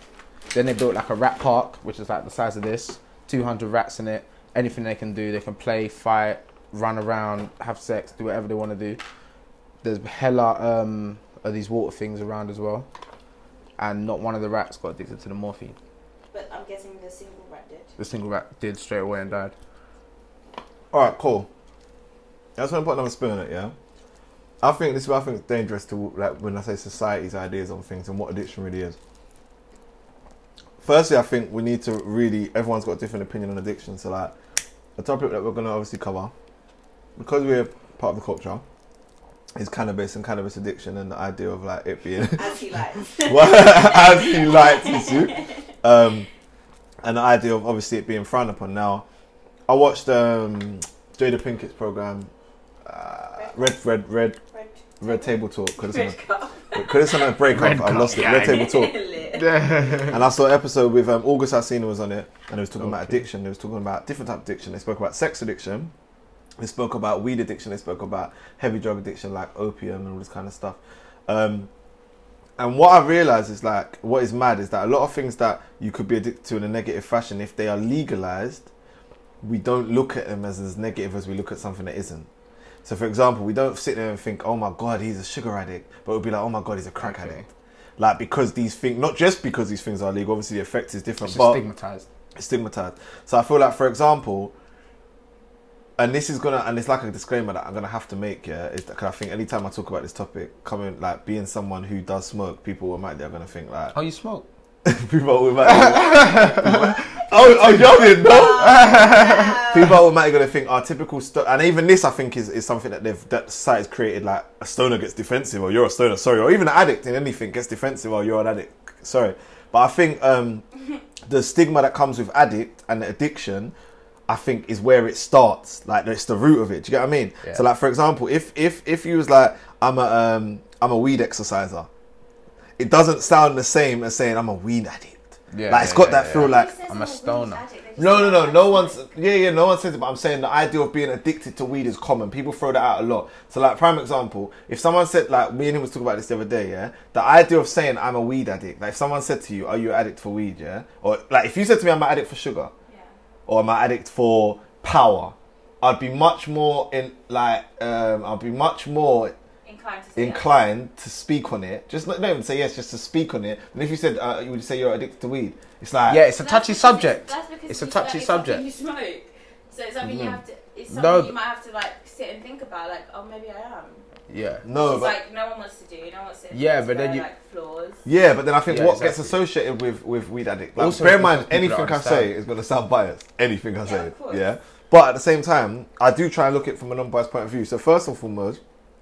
Then they built like a rat park, which is like the size of this, 200 rats in it. Anything they can do, they can play, fight, run around, have sex, do whatever they want to do. There's hella um, of these water things around as well, and not one of the rats got addicted to the morphine. But I'm guessing the single rat did. The single rat did straight away and died. All right, cool. I just want to put another spin on it. Yeah, I think this is why I think it's dangerous to like when I say society's ideas on things and what addiction really is. Firstly, I think we need to really everyone's got a different opinion on addiction. So like a topic that we're going to obviously cover because we're part of the culture is cannabis and cannabis addiction and the idea of like it being As he likes. well, as he likes to do. Um, and the idea of obviously it being frowned upon. Now, I watched um, Jada Pinkett's program, uh, Red Red Red Red, Red Table Talk. Could red have cup. done a break Red off. I Cup lost it. Red Table Talk. Lit. yeah, And I saw an episode with um, August Alsina was on it, and it was talking about Okay. addiction. It was talking about different type of addiction. They spoke about sex addiction. They spoke about weed addiction. They spoke about heavy drug addiction like opium and all this kind of stuff. Um, and what I realize is like what is mad is that a lot of things that you could be addicted to in a negative fashion, if they are legalized, we don't look at them as as negative as we look at something that isn't. So, for example, we don't sit there and think, "Oh my God, he's a sugar addict," but we'll be like, "Oh my God, he's a crack Okay. addict." Like because these things, not just because these things are illegal. Obviously, the effect is different, it's just but stigmatized. stigmatized. So I feel like, for example, and this is gonna, and it's like a disclaimer that I'm gonna have to make. Yeah, is that 'cause I think anytime I talk about this topic, coming like being someone who does smoke, people will might they're gonna think like Oh, you smoke? people will might. oh, oh, you're in, no. People are automatically going to think our typical sto- and even this I think is, is something that they've that society's created like a stoner gets defensive or you're a stoner sorry or even an addict in anything gets defensive or you're an addict sorry but I think um, the stigma that comes with addict and addiction I think is where it starts like it's the root of it do you get what I mean Yeah. so like for example if if if you was like I'm a um, I'm a weed exerciser it doesn't sound the same as saying I'm a weed addict Yeah, like it's yeah, got yeah, that yeah. feel like Who says I'm a weed stoner. addict? They just no, say, no, "Oh, no, I'm no a one's. stoner." Yeah, yeah, no one says it. But I'm saying the idea of being addicted to weed is common. People throw that out a lot. So, like, prime example, if someone said, like, me and him was talking about this the other day, yeah, the idea of saying I'm a weed addict, like, if someone said to you, "Are you an addict for weed?" Yeah, or like, if you said to me, "I'm an addict for sugar," Yeah. or "I'm an addict for power," I'd be much more in like, um, I'd be much more Inclined to say inclined to speak on it. Just not, not even say yes, just to speak on it. And if you said uh, you would say you're addicted to weed, it's like Yeah, it's a That's touchy because subject. It's, that's because It's a you- touchy it's something subject. You smoke, so it's something you have to. It's something No. you might have to like sit and think about. Like, oh, maybe I am. Yeah. no, It's but. like no one wants to do. No one wants to. Yeah, admit but to then their, you- like flaws. Yeah, but then I think Yeah, what gets exactly. associated with with weed addict. Like, Also, bear in because mind, people anything don't I say understand. is going to sound biased. Anything I say, of course. yeah. But at the same time, I do try and look at it from a non-biased point of view. So first and foremost,